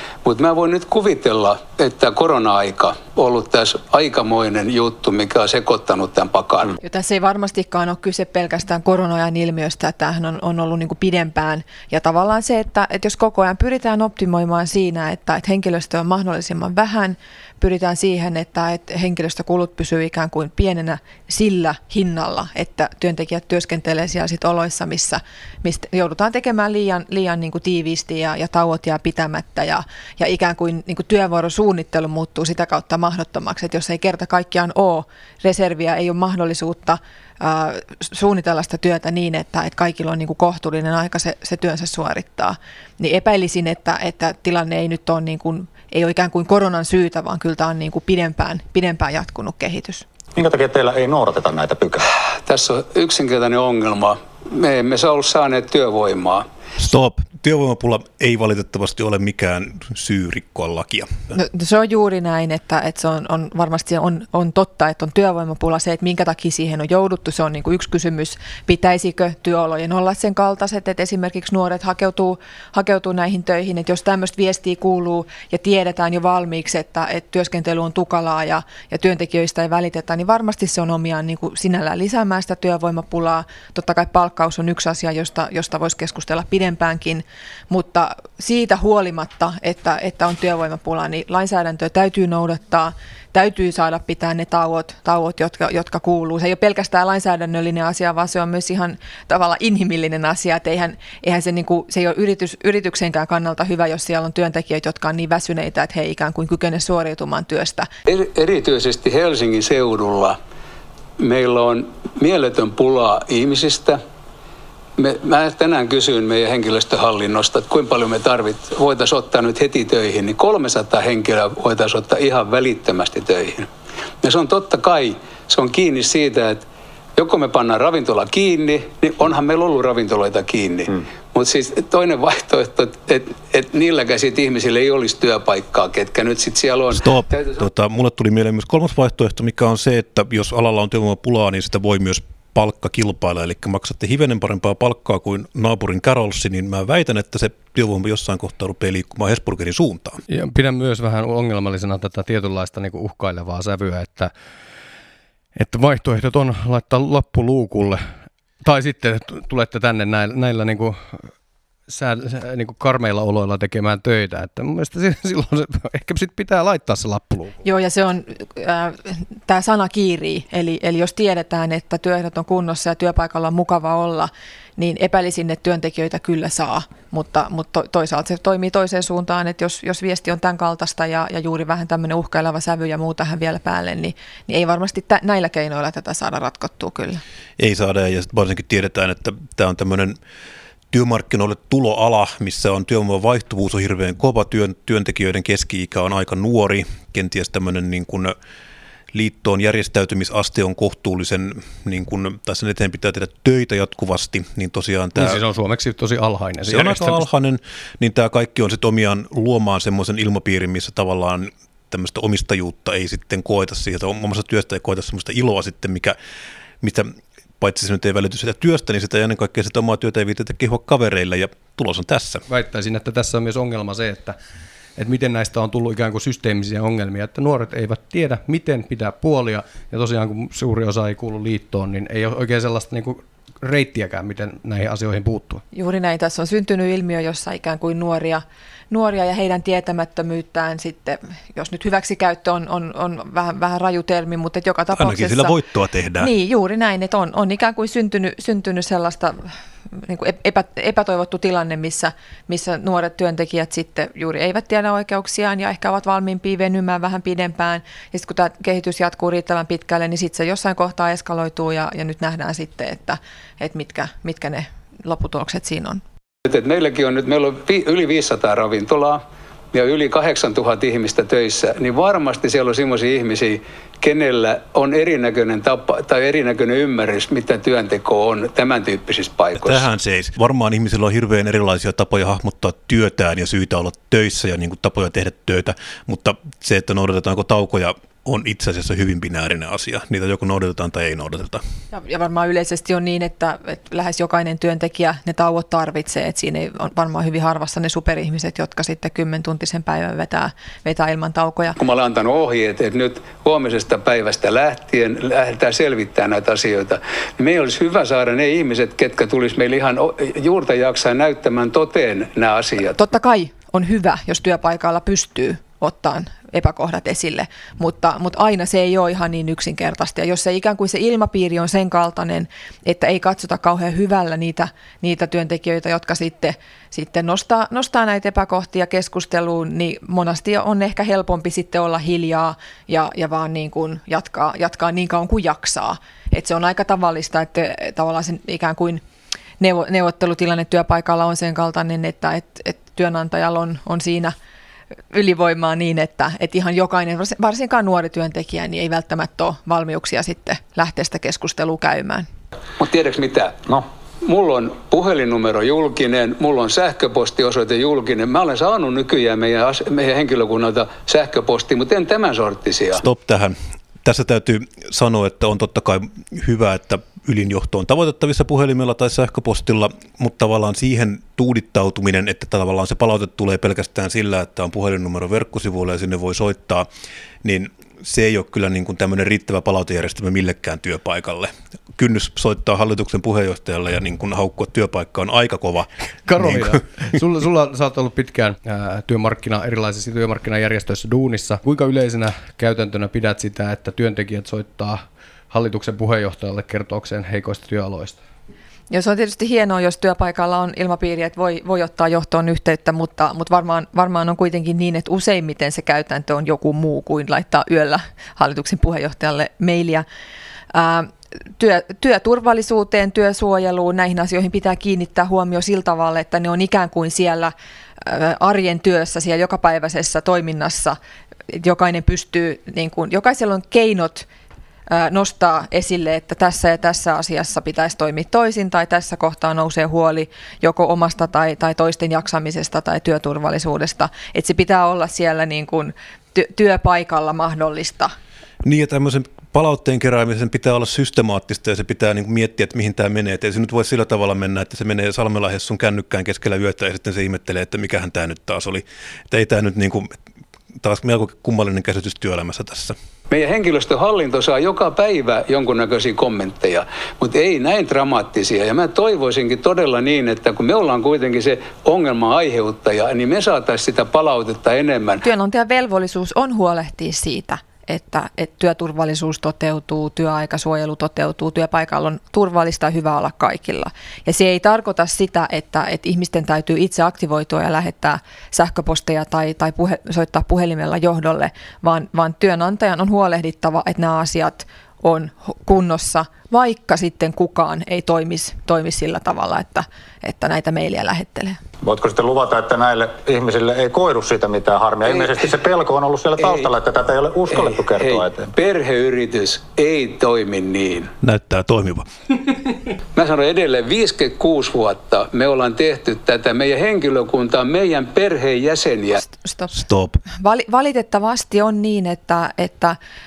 Mutta mä voin nyt kuvitella, että korona-aika on ollut tässä aikamoinen juttu, mikä on sekoittanut tämän pakan. Ja tässä ei varmastikaan ole kyse pelkästään koronajan ilmiöstä, että tämähän on, on ollut niin kuin pidempään. Ja tavallaan se, että, että jos koko ajan pyritään optimoimaan siinä, että, että henkilöstö on mahdollisimman vähän, pyritään siihen, että, henkilöstökulut pysyy ikään kuin pienenä sillä hinnalla, että työntekijät työskentelee siellä sit oloissa, missä, mistä joudutaan tekemään liian, liian niin kuin tiiviisti ja, ja tauot jää pitämättä ja, ja ikään kuin, niin kuin työvuorosuunnittelu muuttuu sitä kautta mahdottomaksi, että jos ei kerta kaikkiaan ole reserviä, ei ole mahdollisuutta ää, suunnitella sitä työtä niin, että, että kaikilla on niin kuin kohtuullinen aika se, se työnsä suorittaa, niin epäilisin, että, että tilanne ei nyt ole niin kuin ei ole ikään kuin koronan syytä, vaan kyllä tämä on niin kuin pidempään, pidempään jatkunut kehitys. Minkä takia teillä ei noudateta näitä pykäliä? Tässä on yksinkertainen ongelma. Me emme saa ollut saaneet työvoimaa. Stop. Työvoimapula ei valitettavasti ole mikään syy rikkoa lakia. No, se on juuri näin, että, että se on, on varmasti on, on totta, että on työvoimapula. Se, että minkä takia siihen on jouduttu, se on niin kuin yksi kysymys. Pitäisikö työolojen olla sen kaltaiset, että esimerkiksi nuoret hakeutuu, hakeutuu näihin töihin, että jos tämmöistä viestiä kuuluu ja tiedetään jo valmiiksi, että, että työskentely on tukalaa ja, ja työntekijöistä ei välitetä, niin varmasti se on omiaan niin kuin sinällään lisäämään sitä työvoimapulaa. Totta kai palkkaus on yksi asia, josta, josta voisi keskustella pidempäänkin, mutta siitä huolimatta, että, että on työvoimapula, niin lainsäädäntöä täytyy noudattaa, täytyy saada pitää ne tauot, tauot jotka, jotka kuuluu. Se ei ole pelkästään lainsäädännöllinen asia, vaan se on myös ihan tavalla inhimillinen asia, että eihän, eihän se, niin kuin, se ei ole yritys, yrityksenkään kannalta hyvä, jos siellä on työntekijöitä, jotka on niin väsyneitä, että he ikään kuin kykene suoriutumaan työstä. Erityisesti Helsingin seudulla meillä on mieletön pula ihmisistä – me, mä tänään kysyin meidän henkilöstöhallinnosta, että kuinka paljon me tarvit, voitaisiin ottaa nyt heti töihin, niin 300 henkilöä voitaisiin ottaa ihan välittömästi töihin. Ja se on totta kai, se on kiinni siitä, että joko me pannaan ravintola kiinni, niin onhan meillä ollut ravintoloita kiinni. Hmm. Mutta siis toinen vaihtoehto, että et, et niilläkään siitä ihmisille ei olisi työpaikkaa, ketkä nyt sitten siellä on. Stop. Tota, mulle tuli mieleen myös kolmas vaihtoehto, mikä on se, että jos alalla on työvoimapulaa, niin sitä voi myös palkka kilpailla, eli maksatte hivenen parempaa palkkaa kuin naapurin Carolsi, niin mä väitän, että se työvoima jossain kohtaa rupeaa liikkumaan Hesburgerin suuntaan. Ja pidän myös vähän ongelmallisena tätä tietynlaista niin kuin uhkailevaa sävyä, että, että vaihtoehdot on laittaa lappu luukulle, tai sitten tulette tänne näillä, näillä niin kuin sää, niin kuin karmeilla oloilla tekemään töitä. Että mun mielestä silloin se, ehkä sit pitää laittaa se lappuluuku. Joo, ja se on, äh, tämä sana kiirii, eli, eli jos tiedetään, että työehdot on kunnossa ja työpaikalla on mukava olla, niin epäilisin, että työntekijöitä kyllä saa, mutta, mutta toisaalta se toimii toiseen suuntaan, että jos, jos viesti on tämän kaltaista ja, ja juuri vähän tämmöinen uhkaileva sävy ja muu tähän vielä päälle, niin, niin ei varmasti tä, näillä keinoilla tätä saada ratkottua kyllä. Ei saada, ja varsinkin tiedetään, että tämä on tämmöinen työmarkkinoille tuloala, missä on työvoiman vaihtuvuus on hirveän kova, työn, työntekijöiden keski-ikä on aika nuori, kenties tämmöinen niin kuin liittoon järjestäytymisaste on kohtuullisen, niin kuin, tai sen eteen pitää tehdä töitä jatkuvasti, niin tosiaan tämä... Niin siis on suomeksi tosi alhainen. Se, se on aika alhainen, niin tämä kaikki on sitten omiaan luomaan semmoisen ilmapiirin, missä tavallaan tämmöistä omistajuutta ei sitten koeta siitä, omassa työstä ei koeta semmoista iloa sitten, mikä, mistä paitsi se nyt ei välity sitä työstä, niin sitä ennen kaikkea sitä omaa työtä ei viitetä kehua kavereille ja tulos on tässä. Väittäisin, että tässä on myös ongelma se, että, että miten näistä on tullut ikään kuin systeemisiä ongelmia, että nuoret eivät tiedä, miten pitää puolia, ja tosiaan kun suuri osa ei kuulu liittoon, niin ei ole oikein sellaista niin kuin reittiäkään, miten näihin asioihin puuttua. Juuri näin. Tässä on syntynyt ilmiö, jossa ikään kuin nuoria, nuoria ja heidän tietämättömyyttään sitten, jos nyt hyväksikäyttö on, on, on vähän, vähän raju termi, mutta että joka tapauksessa... Ainakin sillä voittoa tehdään. Niin, juuri näin, että on, on ikään kuin syntynyt, syntynyt sellaista niin kuin epä, epätoivottu tilanne, missä, missä nuoret työntekijät sitten juuri eivät tiedä oikeuksiaan ja ehkä ovat valmiimpia venymään vähän pidempään. Ja sitten kun tämä kehitys jatkuu riittävän pitkälle, niin sitten se jossain kohtaa eskaloituu ja, ja nyt nähdään sitten, että, että mitkä, mitkä ne lopputulokset siinä on. Et meilläkin on nyt, meillä on yli 500 ravintolaa ja yli 8000 ihmistä töissä, niin varmasti siellä on sellaisia ihmisiä, kenellä on erinäköinen tapa tai erinäköinen ymmärrys, mitä työnteko on tämän tyyppisissä paikoissa. Tähän seis. Varmaan ihmisillä on hirveän erilaisia tapoja hahmottaa työtään ja syitä olla töissä ja niin kuin tapoja tehdä töitä, mutta se, että noudatetaanko taukoja on itse asiassa hyvin binäärinen asia. Niitä joko noudatetaan tai ei noudateta. Ja, ja varmaan yleisesti on niin, että, että lähes jokainen työntekijä ne tauot tarvitsee. Että siinä ei on varmaan hyvin harvassa ne superihmiset, jotka sitten kymmentuntisen päivän vetää, vetää ilman taukoja. Kun mä olen antanut ohjeet, että nyt huomisesta päivästä lähtien lähdetään selvittämään näitä asioita, niin meidän olisi hyvä saada ne ihmiset, ketkä tulisi meille ihan juurta jaksaa näyttämään toteen nämä asiat. Totta kai on hyvä, jos työpaikalla pystyy ottaa epäkohdat esille, mutta, mutta aina se ei ole ihan niin yksinkertaista. Ja jos se ikään kuin se ilmapiiri on sen kaltainen, että ei katsota kauhean hyvällä niitä, niitä työntekijöitä, jotka sitten, sitten nostaa, nostaa näitä epäkohtia keskusteluun, niin monasti on ehkä helpompi sitten olla hiljaa ja, ja vaan niin kuin jatkaa, jatkaa niin kauan kuin jaksaa. Et se on aika tavallista, että tavallaan sen ikään kuin neuvottelutilanne työpaikalla on sen kaltainen, että et, et työnantajalla on, on siinä – ylivoimaa niin, että, että ihan jokainen, varsinkaan nuori työntekijä, niin ei välttämättä ole valmiuksia sitten lähteä sitä keskustelua käymään. Mutta tiedätkö mitä? No? mulla on puhelinnumero julkinen, mulla on sähköpostiosoite julkinen. Mä olen saanut nykyään meidän, meidän henkilökunnalta sähköposti, mutta en tämän sorttisia. Stop tähän. Tässä täytyy sanoa, että on totta kai hyvä, että ylinjohto on tavoitettavissa puhelimella tai sähköpostilla, mutta tavallaan siihen tuudittautuminen, että tavallaan se palaute tulee pelkästään sillä, että on puhelinnumero verkkosivuilla ja sinne voi soittaa, niin se ei ole kyllä niin kuin tämmöinen riittävä palautejärjestelmä millekään työpaikalle. Kynnys soittaa hallituksen puheenjohtajalle ja niin kuin haukkua työpaikka on aika kova. Karolina, niin kuin. sulla, sulla sä oot ollut pitkään ää, työmarkkina, erilaisissa työmarkkinajärjestöissä duunissa. Kuinka yleisenä käytäntönä pidät sitä, että työntekijät soittaa hallituksen puheenjohtajalle kertoakseen heikoista työaloista? Ja se on tietysti hienoa, jos työpaikalla on ilmapiiri, että voi, voi ottaa johtoon yhteyttä, mutta, mutta varmaan, varmaan on kuitenkin niin, että useimmiten se käytäntö on joku muu kuin laittaa yöllä hallituksen puheenjohtajalle mailia. Ää, työ, työturvallisuuteen, työsuojeluun, näihin asioihin pitää kiinnittää huomio sillä tavalla, että ne on ikään kuin siellä arjen työssä, siellä jokapäiväisessä toiminnassa, jokainen pystyy, niin kuin, jokaisella on keinot nostaa esille, että tässä ja tässä asiassa pitäisi toimia toisin tai tässä kohtaa nousee huoli joko omasta tai, tai toisten jaksamisesta tai työturvallisuudesta. Että se pitää olla siellä niin kuin ty- työpaikalla mahdollista. Niin ja tämmöisen palautteen keräämisen pitää olla systemaattista ja se pitää niin kuin miettiä, että mihin tämä menee. Et ei se nyt voi sillä tavalla mennä, että se menee Salmelahdessa sun kännykkään keskellä yötä ja sitten se ihmettelee, että mikähän tämä nyt taas oli. Että ei tämä nyt niin kuin, taas melko kummallinen käsitys työelämässä tässä. Meidän henkilöstöhallinto saa joka päivä jonkunnäköisiä kommentteja, mutta ei näin dramaattisia. Ja mä toivoisinkin todella niin, että kun me ollaan kuitenkin se ongelma aiheuttaja, niin me saataisiin sitä palautetta enemmän. Työnantajan velvollisuus on huolehtia siitä, että, että työturvallisuus toteutuu, työaikasuojelu toteutuu, työpaikalla on turvallista ja hyvä olla kaikilla. Ja se ei tarkoita sitä, että, että ihmisten täytyy itse aktivoitua ja lähettää sähköposteja tai, tai puhe, soittaa puhelimella johdolle, vaan, vaan työnantajan on huolehdittava, että nämä asiat on kunnossa, vaikka sitten kukaan ei toimisi, toimisi sillä tavalla, että, että näitä mailia lähettelee. Voitko sitten luvata, että näille ihmisille ei koidu siitä mitään harmia? Ei, Ilmeisesti se pelko on ollut siellä taustalla, ei, että tätä ei ole uskallettu ei, kertoa ei, eteen. Perheyritys ei toimi niin. Näyttää toimiva. Mä sanon edelleen 56 vuotta me ollaan tehty tätä. Meidän henkilökunta on meidän perheenjäseniä. Stop. Stop. valitettavasti on niin, että, että